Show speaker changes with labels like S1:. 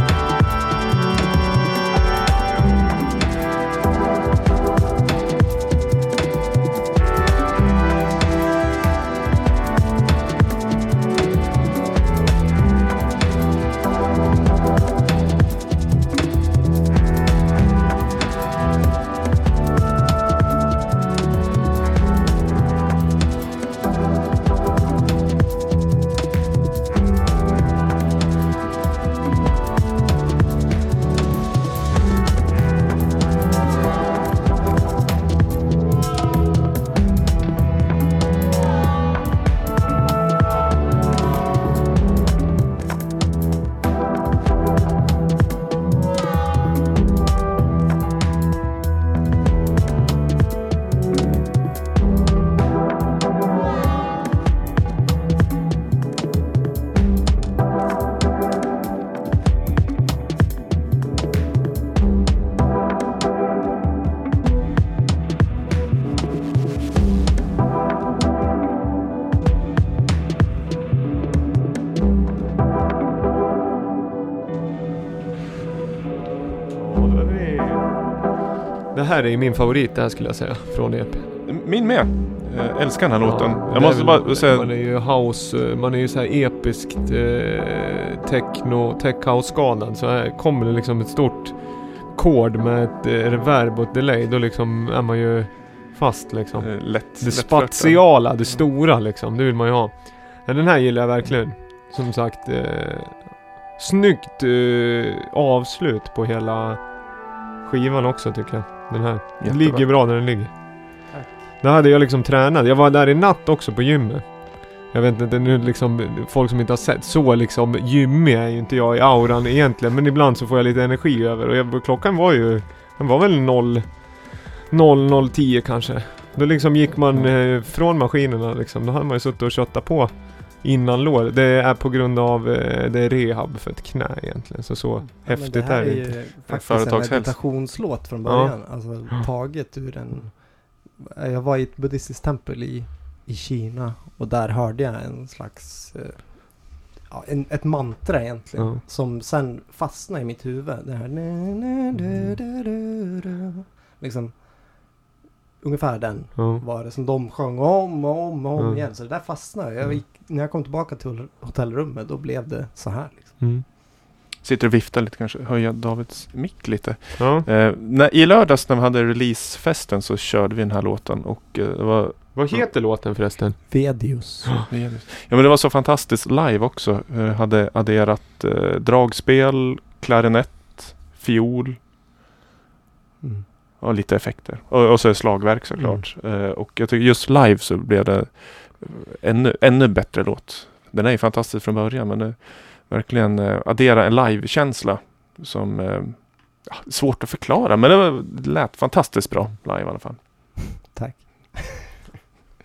S1: Här är min favorit det här skulle jag säga från EP.
S2: Min med. Jag älskar den här låten.
S1: Ja,
S2: Jag måste
S1: är
S2: bara
S1: väl-
S2: säga...
S1: Man är ju house, eh, man är ju så här episkt eh, techno, tech house skadad så här kommer det liksom ett stort kord med ett eh, reverb och ett delay då liksom är man ju fast liksom.
S2: eh, Lätt.
S1: Det
S2: lättflörtad.
S1: spatiala, det stora liksom, det vill man ju ha. Ja, den här gillar jag verkligen. Som sagt, eh, snyggt eh, avslut på hela skivan också tycker jag. Den här.
S2: Jättebra.
S1: ligger bra där den ligger.
S3: Tack.
S1: Där hade jag liksom tränat. Jag var där i natt också på gymmet. jag vet inte, nu liksom folk som inte har sett så liksom gymmig är ju inte jag i auran egentligen men ibland så får jag lite energi över och jag, klockan var ju, den var väl 0 0010 kanske. Då liksom gick man eh, från maskinerna liksom, då hade man ju suttit och köttat på innan lår. Det är på grund av, eh, det är rehab för ett knä egentligen. Så så
S3: Ja, men
S1: häftigt
S3: det här
S1: är det
S3: är
S1: inte.
S3: ju faktiskt en meditationslåt från början. Alltså taget ur en... Jag var i ett buddhistiskt tempel i, i Kina och där hörde jag en slags... eh, Ja, en, ett mantra egentligen.
S1: Ja.
S3: Som sen fastnade i mitt huvud. Det här... du. Liksom... Ungefär den
S1: Ja.
S3: var det som de sjöng om och om och om
S1: Mm.
S3: igen. Så det där fastnade. Jag gick, när jag kom tillbaka till hotellrummet då blev det så här. Liksom.
S1: Mm.
S2: Sitter och viftar lite kanske. Höja Davids mick lite.
S1: Ja.
S2: Eh, när, I lördags när vi hade releasefesten så körde vi den här låten och eh, det var
S1: Vad heter låten förresten?
S3: Vedius.
S2: Ja men det var så fantastiskt live också. Eh, hade adderat eh, dragspel, klarinett, fiol. Och lite effekter. Och, och så är slagverk såklart. Eh, och jag tycker just live så blev det eh, ännu, ännu bättre låt. Den är ju fantastisk från början men det verkligen eh, addera en live-känsla som eh, svårt att förklara men det, var, det lät fantastiskt bra live i alla fall.
S3: Tack.